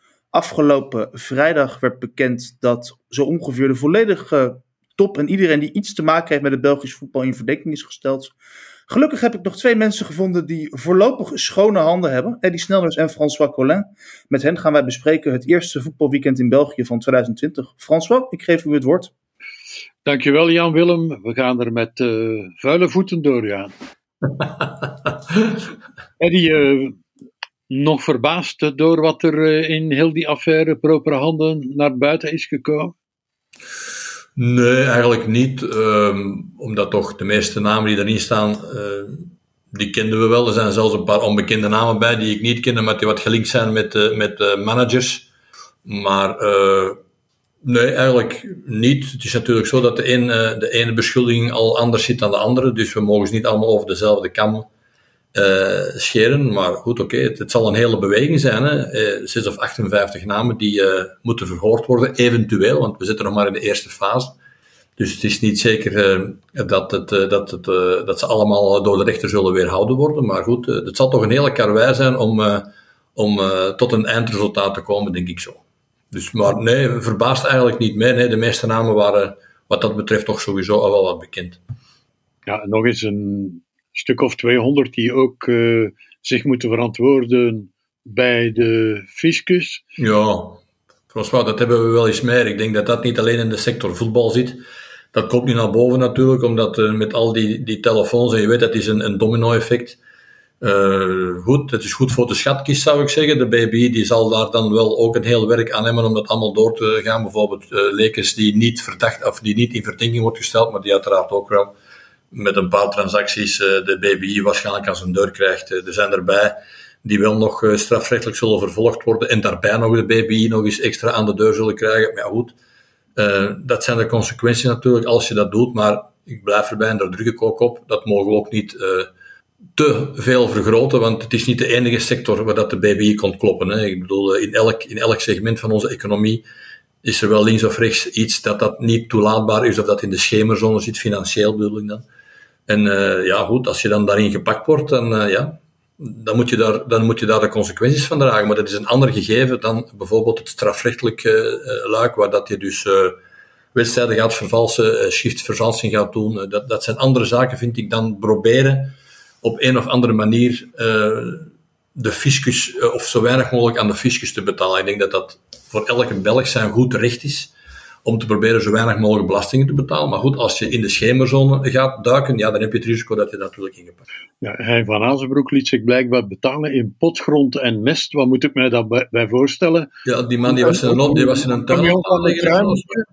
afgelopen vrijdag werd bekend dat zo ongeveer de volledige top en iedereen die iets te maken heeft met het Belgisch voetbal in verdenking is gesteld. Gelukkig heb ik nog twee mensen gevonden die voorlopig schone handen hebben. Eddie Snelders en François Collin. Met hen gaan wij bespreken het eerste voetbalweekend in België van 2020. François, ik geef u het woord. Dankjewel Jan-Willem. We gaan er met uh, vuile voeten doorgaan. Eddie, uh, nog verbaasd door wat er uh, in heel die affaire proper handen naar buiten is gekomen? Nee, eigenlijk niet. Um, omdat toch de meeste namen die erin staan, uh, die kenden we wel. Er zijn zelfs een paar onbekende namen bij die ik niet ken, maar die wat gelinkt zijn met, uh, met uh, managers. Maar nee, eigenlijk niet. Het is natuurlijk zo dat de, een, de ene beschuldiging al anders zit dan de andere. Dus we mogen ze niet allemaal over dezelfde kam uh, scheren. Maar goed, oké, het, zal een hele beweging zijn. Hè. Uh, 6 of 58 namen die uh, moeten verhoord worden, eventueel, want we zitten nog maar in de eerste fase. Dus het is niet zeker dat, het, dat, het, dat ze allemaal door de rechter zullen weerhouden worden. Maar goed, het zal toch een hele karwei zijn om, om tot een eindresultaat te komen, denk ik zo. Dus, maar nee, verbaast eigenlijk niet mee. Nee, de meeste namen waren wat dat betreft toch sowieso al wel wat bekend. Ja, nog eens een stuk of 200 die ook uh, zich moeten verantwoorden bij de fiscus. Ja, François, dat hebben we wel eens meer. Ik denk dat dat niet alleen in de sector voetbal zit. Dat komt nu naar boven natuurlijk, omdat uh, met al die, die telefoons, en je weet dat is een, een domino-effect. Uh, goed, het is goed voor de schatkist zou ik zeggen. De BBI die zal daar dan wel ook een heel werk aan hebben om dat allemaal door te gaan. Bijvoorbeeld uh, lekens die niet verdacht of die niet in verdenking wordt gesteld, maar die uiteraard ook wel met een paar transacties uh, de BBI waarschijnlijk aan zijn deur krijgt. Uh, er zijn erbij die wel nog uh, strafrechtelijk zullen vervolgd worden en daarbij nog de BBI nog eens extra aan de deur zullen krijgen. Maar goed, dat zijn de consequenties natuurlijk als je dat doet, maar ik blijf erbij en daar druk ik ook op. Dat mogen we ook niet te veel vergroten, want het is niet de enige sector waar dat de BBI komt kloppen. Hè. Ik bedoel, in elk, in elk segment van onze economie is er wel links of rechts iets dat dat niet toelaatbaar is of dat in de schemerzone zit, financieel bedoel ik dan. En uh, ja, goed, als je dan daarin gepakt wordt, dan, uh, ja, dan, moet je daar, dan moet je daar de consequenties van dragen. Maar dat is een ander gegeven dan bijvoorbeeld het strafrechtelijk uh, luik, waar dat je dus wedstrijden gaat vervalsen, shiftvervalsing gaat doen. dat, dat zijn andere zaken, vind ik, dan proberen op een of andere manier de fiscus, of zo weinig mogelijk aan de fiscus te betalen. Ik denk dat dat voor elke Belg zijn goed recht is om te proberen zo weinig mogelijk belastingen te betalen. Maar goed, als je in de schemerzone gaat duiken, ja, dan heb je het risico dat je natuurlijk ingepakt. Ja, Hein van Azenbroek liet zich blijkbaar betalen in potgrond en mest. Wat moet ik mij daarbij bij voorstellen? Ja, die man die was in een, die was in een tuin aan het aanleggen.